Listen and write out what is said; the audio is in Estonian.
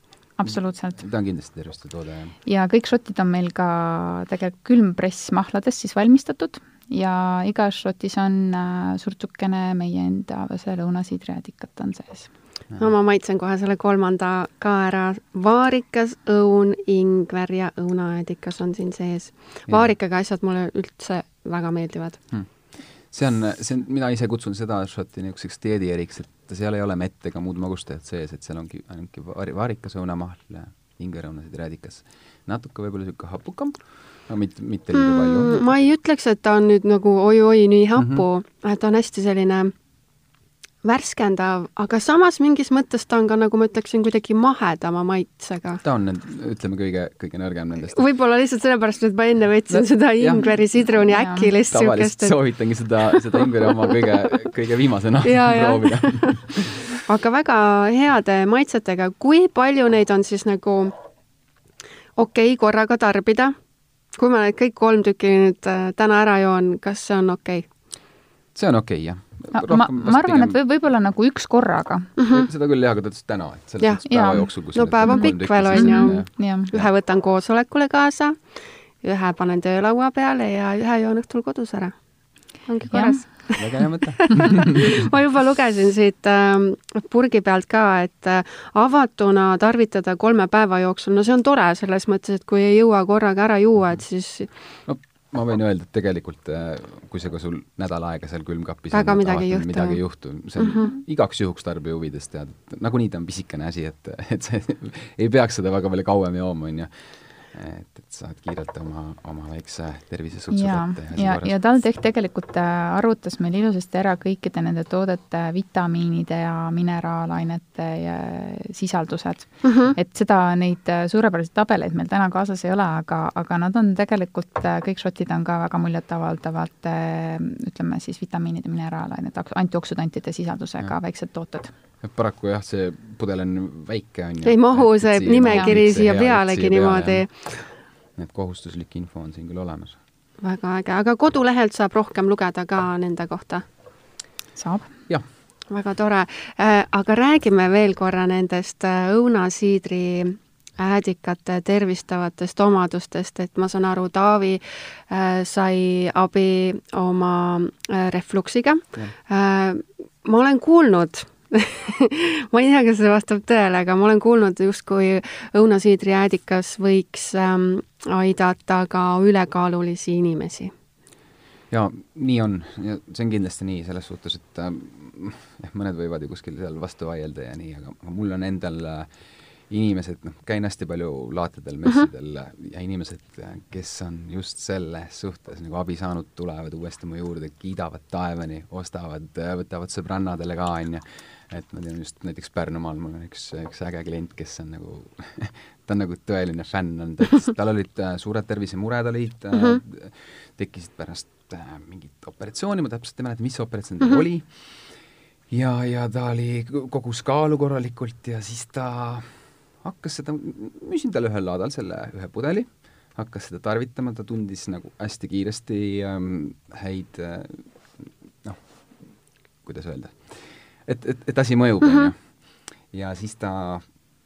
absoluutselt. ta on kindlasti terviste toode, jah. ja kõik šotid on meil ka tegelikult külmpress mahlades siis valmistatud ja igas šotis on äh, surtsukene meie enda lõunasiidrijäädikat on sees. no ma maitsen kohe selle kolmanda ka ära, vaarikas, õun, ingver ja õunajäädikas on siin sees. vaarikaga asjad mulle üldse väga meeldivad hmm see on, see on, mina ise kutsun seda šotti niisuguseks dieedieriks, et et seal ei ole mett ega muud magustajat sees, et seal ongi ainult vaarikas õunamahl, hingerõunasid räädikas. natuke võib-olla niisugune hapukam, aga mitte, mitte liiga palju mm,. ma ei ütleks, et ta on nüüd nagu oi-oi nii hapu mm, -hmm. ta on hästi selline värskendav, aga samas mingis mõttes ta on ka, nagu ma ütleksin, kuidagi mahedama maitsega. ta on, ütleme, kõige, kõige nõrgem nendest. võib-olla lihtsalt sellepärast, et ma enne võtsin no, seda ingveri, sidruni, äkilist niisugust. tavaliselt et... soovitangi seda, seda ingveri oma kõige, kõige viimasena proovida aga väga heade maitsetega, kui palju neid on siis nagu okei okay, korraga tarbida? kui ma need kõik kolm tükki nüüd äh, täna ära joon, kas see on okei okay?? see on okei okay,, jah no, ma, ma arvan, et võib, võib-olla nagu üks korraga mm. -hmm. seda küll jah, aga ta ütles täna, et selles mõttes päeva jooksul. no päev on pikk veel, on ju. ühe võtan koosolekule kaasa, ühe panen töölaua peale ja ühe joon õhtul kodus ära. ongi korras väga hea mõte ma juba lugesin siit äh, purgi pealt ka, et äh, avatuna tarvitada kolme päeva jooksul, no see on tore selles mõttes, et kui ei jõua korraga ära juua, et siis no ma võin öelda, et tegelikult äh, kui see ka sul nädal aega seal külmkapis väga on, midagi ei juhtu. midagi ei juhtu, see on mm -hmm. igaks juhuks tarbija huvides tead, nagunii ta on pisikene asi, et, et see ei peaks seda väga palju kauem jooma, on ju et, et saad kiirelt oma, oma väikse tervisesutsu kätte ja, ja, ja TalTech tegelikult äh, arvutas meil ilusasti ära kõikide nende toodete vitamiinide ja mineraalainete ja sisaldused mm. -hmm. et seda, neid äh, suurepäraseid tabeleid meil täna kaasas ei ole, aga, aga nad on tegelikult, äh, kõik šotid on ka väga muljetavaldavad ütleme siis vitamiinide, mineraalained, antioksüdantide sisaldusega ja. väiksed tooted paraku jah, see pudel on väike, on ju. ei mahu see nimekiri siia pealegi niimoodi. et kohustuslik info on siin küll olemas. väga äge, aga kodulehelt saab rohkem lugeda ka nende kohta? saab. jah. väga tore äh,, aga räägime veel korra nendest äh, õunasiidri äädikate tervistavatest omadustest, et ma saan aru, Taavi äh, sai abi oma äh, refluksiga. Äh, ma olen kuulnud ma ei tea, kas see vastab tõele, aga ma olen kuulnud justkui õunasiidrijäädikas võiks ähm, aidata ka ülekaalulisi inimesi. jaa, nii on ja see on kindlasti nii selles suhtes, et äh, jah, mõned võivad ju kuskil seal vastu vaielda ja nii, aga, mul on endal äh, inimesed, noh, käin hästi palju laatadel, mhm. messidel uh -huh. ja inimesed, kes on just selles suhtes nagu abi saanud, tulevad uuesti mu juurde, kiidavad taevani, ostavad, võtavad sõbrannadele ka, on ju. Et ma tean just näiteks Pärnumaal mul on üks, üks äge klient, kes on nagu ta on nagu tõeline fänn on, tal olid äh, suured tervisemured olid uh, mhm. -huh. tekkisid pärast äh, mingit operatsiooni, ma täpselt ei mäleta, mis operatsioon tal mhm. -huh. oli ja, ja ta oli, kogus kaalu korralikult ja siis ta hakkas seda, müüsin talle ühel laadal selle ühe pudeli, hakkas seda tarvitama, ta tundis nagu hästi kiiresti ähm, häid äh, noh, kuidas öelda, et, et, et asi mõjub, on ju. ja siis ta